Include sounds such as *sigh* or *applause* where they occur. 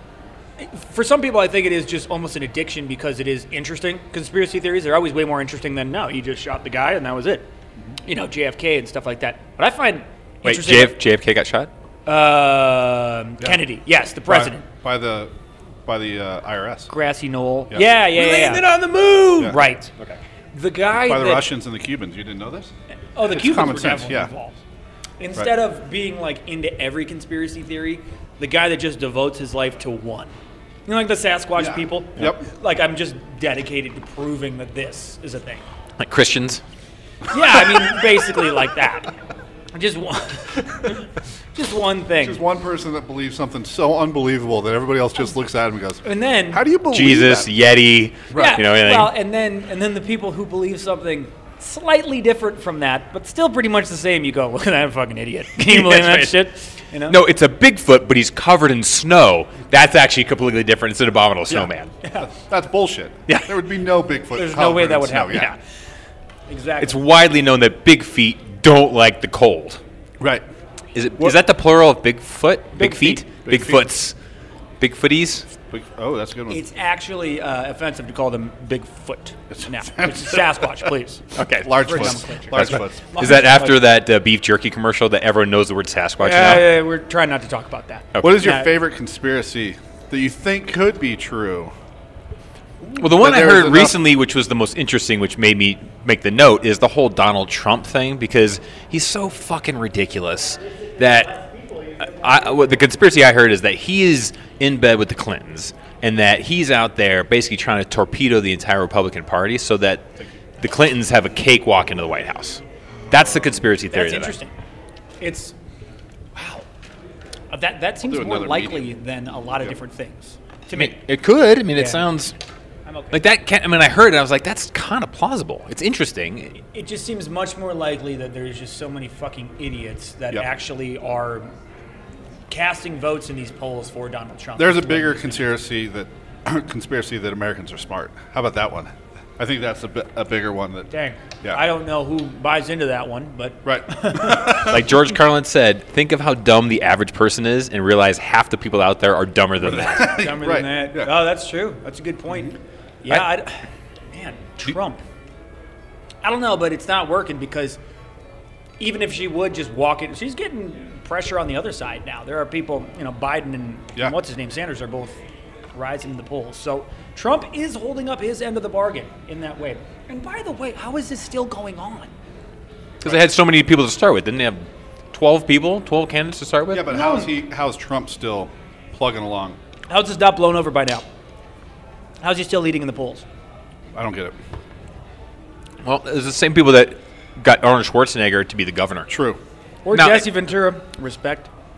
for some people, I think it is just almost an addiction because it is interesting. Conspiracy theories are always way more interesting than no, you just shot the guy and that was it. Mm-hmm. You know, JFK and stuff like that. But I find Wait, interesting- JF, JFK got shot? Um, Kennedy, yes, the president. By, by the by the uh, IRS. Grassy knoll. Yeah. Yeah, yeah, yeah. yeah. on the moon! Yeah. Right. Okay. The guy. By the that- Russians and the Cubans. You didn't know this? Oh, the It's Cubans common were sense, definitely yeah. involved. Instead of being like into every conspiracy theory, the guy that just devotes his life to one. You know, like the Sasquatch Yeah. people. Yep. Like I'm just dedicated to proving that this is a thing. Like Christians? Yeah, I mean, *laughs* basically like that. Just one. *laughs* just one thing. There's one person that believes something so unbelievable that everybody else just looks at him and goes, and then "How do you believe Jesus, that?" Yeti, Yeah, you know, anything. well, and then and then the people who believe something slightly different from that, but still pretty much the same. You go, look at that fucking idiot. *laughs* *laughs* Can you believe That's that right. shit? You know? no, it's a Bigfoot, but he's covered in snow. That's actually completely different. It's an abominable snowman. That's bullshit. Yeah. There would be no Bigfoot. There's no covered way that in would snow. happen. Yeah. exactly. It's widely known that big feet don't like the cold. Right. Is it? Is that the plural of big foot? Big, feet? feet. Big, Big feet. foots? Big footies? Big- Oh, that's a good one. It's actually uh, offensive to call them Bigfoot *laughs* now. It's offensive. Sasquatch, *laughs* please. Okay. large for foots. nomenclature. Large foots. Is that after that uh, beef jerky commercial that everyone knows the word Sasquatch Yeah, now? yeah, yeah, we're trying not to talk about that. Okay. What is your Yeah. favorite conspiracy that you think could be true? Well, the one But I there was heard enough- recently, which was the most interesting, which made me make the note, is the whole Donald Trump thing because he's so fucking ridiculous that I, I- what the conspiracy I heard is that he is in bed with the Clintons and that he's out there basically trying to torpedo the entire Republican Party so that the Clintons have a cakewalk into the White House. That's the conspiracy theory. That's that I- interesting. It's wow. Uh, That that seems do more another likely medium. than a lot of Yep. different things to I mean, me. it could. I mean, Yeah. it sounds I'm okay. like that. Can, I mean, I heard it. I was like, that's kind of plausible. It's interesting. It just seems much more likely that there's just so many fucking idiots that Yep. actually are casting votes in these polls for Donald Trump. There's a bigger conspiracy that *clears throat* conspiracy that Americans are smart. How about that one? I think that's a, bi- a bigger one that. Dang. Yeah. I don't know who buys into that one, but Right. like George Carlin said, think of how dumb the average person is and realize half the people out there are dumber than *laughs* that. dumber Right, than that. yeah. Mm-hmm. Oh, that's true. That's a good point. Yeah, I, man, Trump. I don't know, but it's not working because even if she would just walk in, she's getting pressure on the other side now. There are people, you know, Biden and Yeah. what's his name, Sanders are both rising in the polls. So Trump is holding up his end of the bargain in that way. And by the way, how is this still going on? Because they had so many people to start with. Didn't they have 12 people, 12 candidates to start with? yeah, but how's he? How's Trump still plugging along? How's this not blown over by now? How's he still leading in the polls? I don't get it. Well, it's the same people that got Arnold Schwarzenegger to be the governor. True. Or Now- Jesse Ventura? Respect.